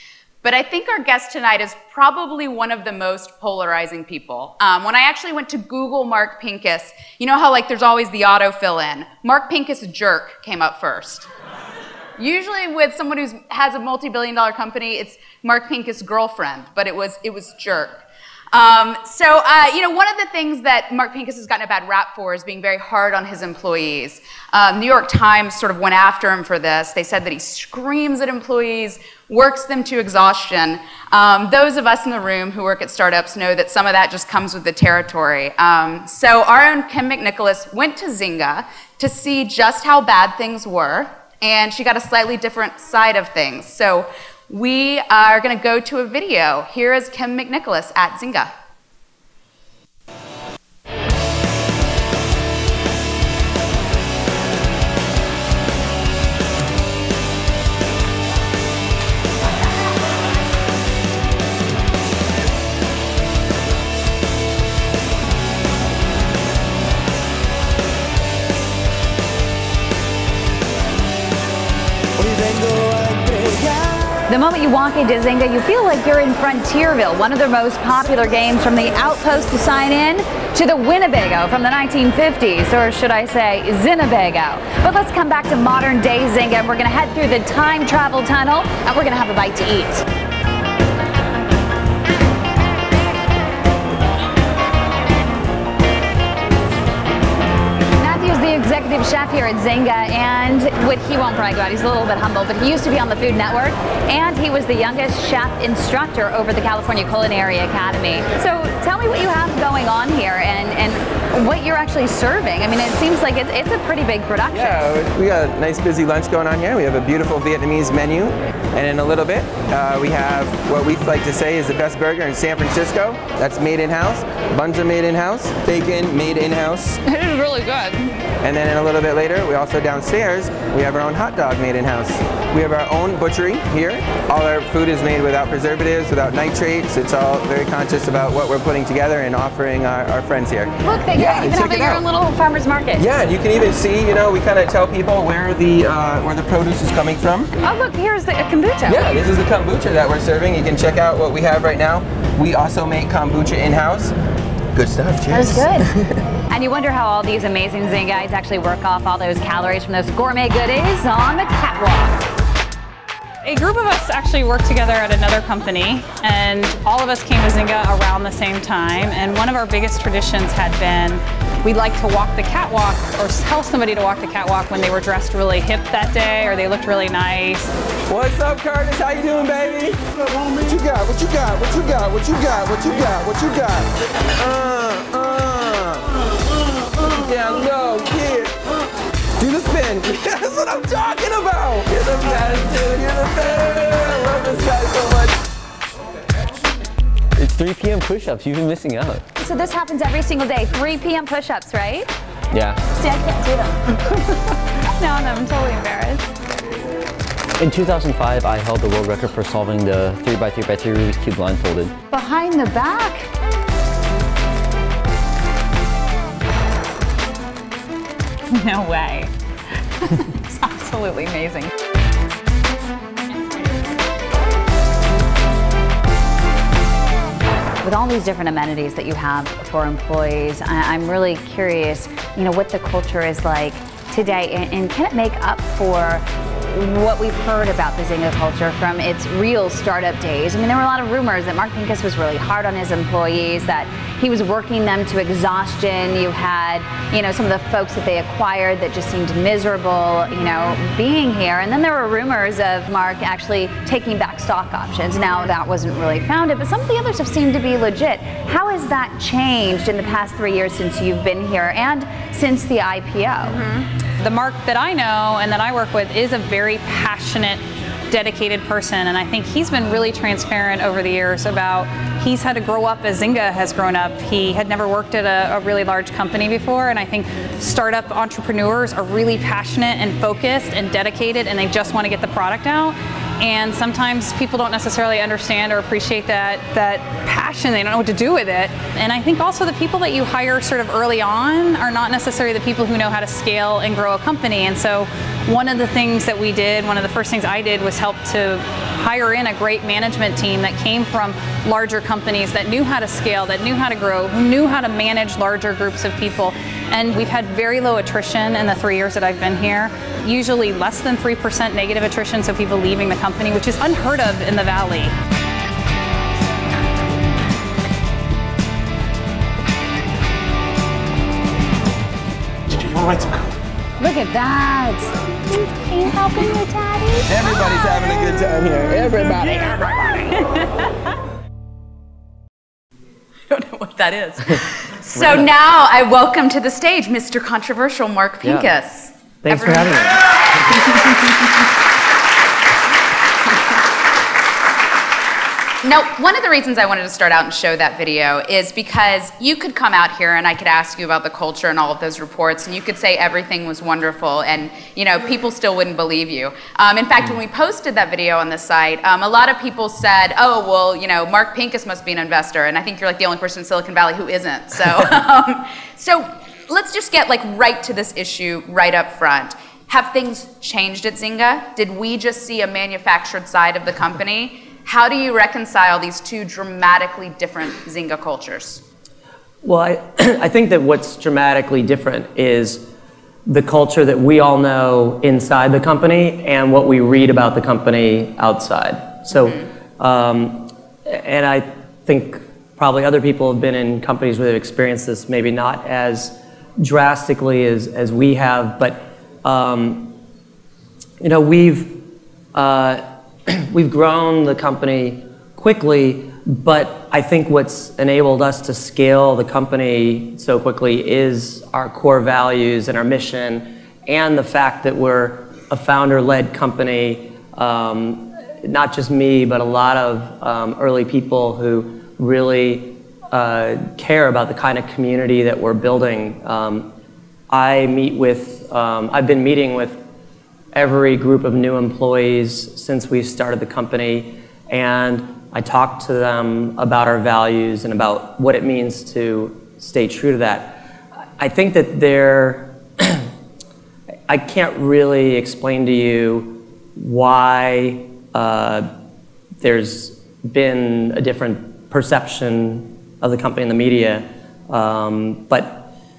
But I think our guest tonight is probably one of the most polarizing people. Um, when I actually went to Google Mark Pincus, you know how like there's always the auto fill in. Mark Pincus jerk came up first. Usually with someone who has a multi-billion dollar company, it's Mark Pincus' girlfriend, but it was, it was jerk. Um, so, uh, you know, one of the things that Mark Pincus has gotten a bad rap for is being very hard on his employees. Um, New York Times sort of went after him for this. They said that he screams at employees, works them to exhaustion. Um, those of us in the room who work at startups know that some of that just comes with the territory. Um, so our own Kym McNicholas went to Zynga to see just how bad things were, and she got a slightly different side of things. So we are going to go to a video. Here is Kym McNicholas at Zynga. The moment you walk into Zynga, you feel like you're in Frontierville, one of their most popular games from the Outpost to sign in to the Winnebago from the 1950s, or should I say, Zinnebago. But let's come back to modern day Zynga, and we're going to head through the time travel tunnel, and we're going to have a bite to eat. Executive chef here at Zynga, and what he won't brag about, he's a little bit humble, but he used to be on the Food Network, and he was the youngest chef instructor over the California Culinary Academy. So tell me what you have going on here and, and what you're actually serving. I mean, it seems like it's, it's a pretty big production. Yeah, we got a nice busy lunch going on here. We have a beautiful Vietnamese menu, and in a little bit, uh, we have what we like to say is the best burger in San Francisco. That's made in-house. Buns are made in-house. Bacon made in-house. it is really good. And then in a little bit later, we also downstairs, we have our own hot dog made in-house. We have our own butchery here. All our food is made without preservatives, without nitrates. It's all very conscious about what we're putting together and offering our, our friends here. Look, they yeah, even have your own little farmer's market. Yeah, and you can even see, you know, we kind of tell people where the uh, where the produce is coming from. Oh, look, here's the kombucha. Yeah, this is the kombucha that we're serving. You can check out what we have right now. We also make kombucha in-house. Good stuff, cheers. That's good. and you wonder how all these amazing Zing guys actually work off all those calories from those gourmet goodies on the catwalk. A group of us actually worked together at another company and all of us came to Zynga around the same time and one of our biggest traditions had been we'd like to walk the catwalk or tell somebody to walk the catwalk when they were dressed really hip that day or they looked really nice. What's up Curtis? How you doing baby? What you got? What you got? What you got? What you got? What you got? What you got? Uh, uh. Yeah, no, yeah. Do the spin. That's what I'm talking about. 3 p.m. push-ups. You've been missing out. So this happens every single day. 3 p.m. push-ups, right? Yeah. See, I can't do them. no, no, I'm totally embarrassed. In 2005, I held the world record for solving the 3x3x3 Rubik's Cube blindfolded. Behind the back? No way. it's absolutely amazing. With all these different amenities that you have for employees, I am really curious, you know, what the culture is like today and, and can it make up for what we've heard about the Zynga culture from its real startup days. I mean, there were a lot of rumors that Mark Pincus was really hard on his employees, that he was working them to exhaustion. You had, you know, some of the folks that they acquired that just seemed miserable, you know, being here. And then there were rumors of Mark actually taking back stock options. Now, that wasn't really founded, but some of the others have seemed to be legit. How has that changed in the past three years since you've been here and since the IPO? Mm -hmm the Mark that I know and that I work with is a very passionate dedicated person. And I think he's been really transparent over the years about he's had to grow up as Zynga has grown up. He had never worked at a, a really large company before. And I think startup entrepreneurs are really passionate and focused and dedicated and they just want to get the product out and sometimes people don't necessarily understand or appreciate that that passion. They don't know what to do with it. And i think also the people that you hire sort of early on are not necessarily the people who know how to scale and grow a company. And so one of the things that we did one of the first things i did was help to hire in a great management team that came from larger companies that knew how to scale that knew how to grow who knew how to manage larger groups of people and we've had very low attrition in the three years that I've been here, usually less than 3% negative attrition, so people leaving the company, which is unheard of in the Valley. Look at that. Are you helping your daddy? Everybody's having a good time here. Everybody, everybody. don't know what that is. so now I welcome to the stage Mr. Controversial Mark Pincus. Yeah. Thanks Everyone. for having me. Now, one of the reasons I wanted to start out and show that video is because you could come out here and I could ask you about the culture and all of those reports, and you could say everything was wonderful, and you know people still wouldn't believe you. Um, in fact, when we posted that video on the site, um, a lot of people said, "Oh, well, you know, Mark Pincus must be an investor," and I think you're like the only person in Silicon Valley who isn't. So, um, so let's just get like right to this issue right up front. Have things changed at Zynga? Did we just see a manufactured side of the company? How do you reconcile these two dramatically different Zynga cultures? Well, I, I think that what's dramatically different is the culture that we all know inside the company and what we read about the company outside. So, mm-hmm. um, and I think probably other people have been in companies where they've experienced this, maybe not as drastically as, as we have, but um, you know, we've uh, we've grown the company quickly, but I think what's enabled us to scale the company so quickly is our core values and our mission, and the fact that we're a founder-led company. Um, not just me, but a lot of um, early people who really uh, care about the kind of community that we're building. Um, I meet with, I've been meeting with every group of new employees since we started the company, and I talked to them about our values and about what it means to stay true to that. I think that there, I can't really explain to you why uh, there's been a different perception of the company in the media, um, but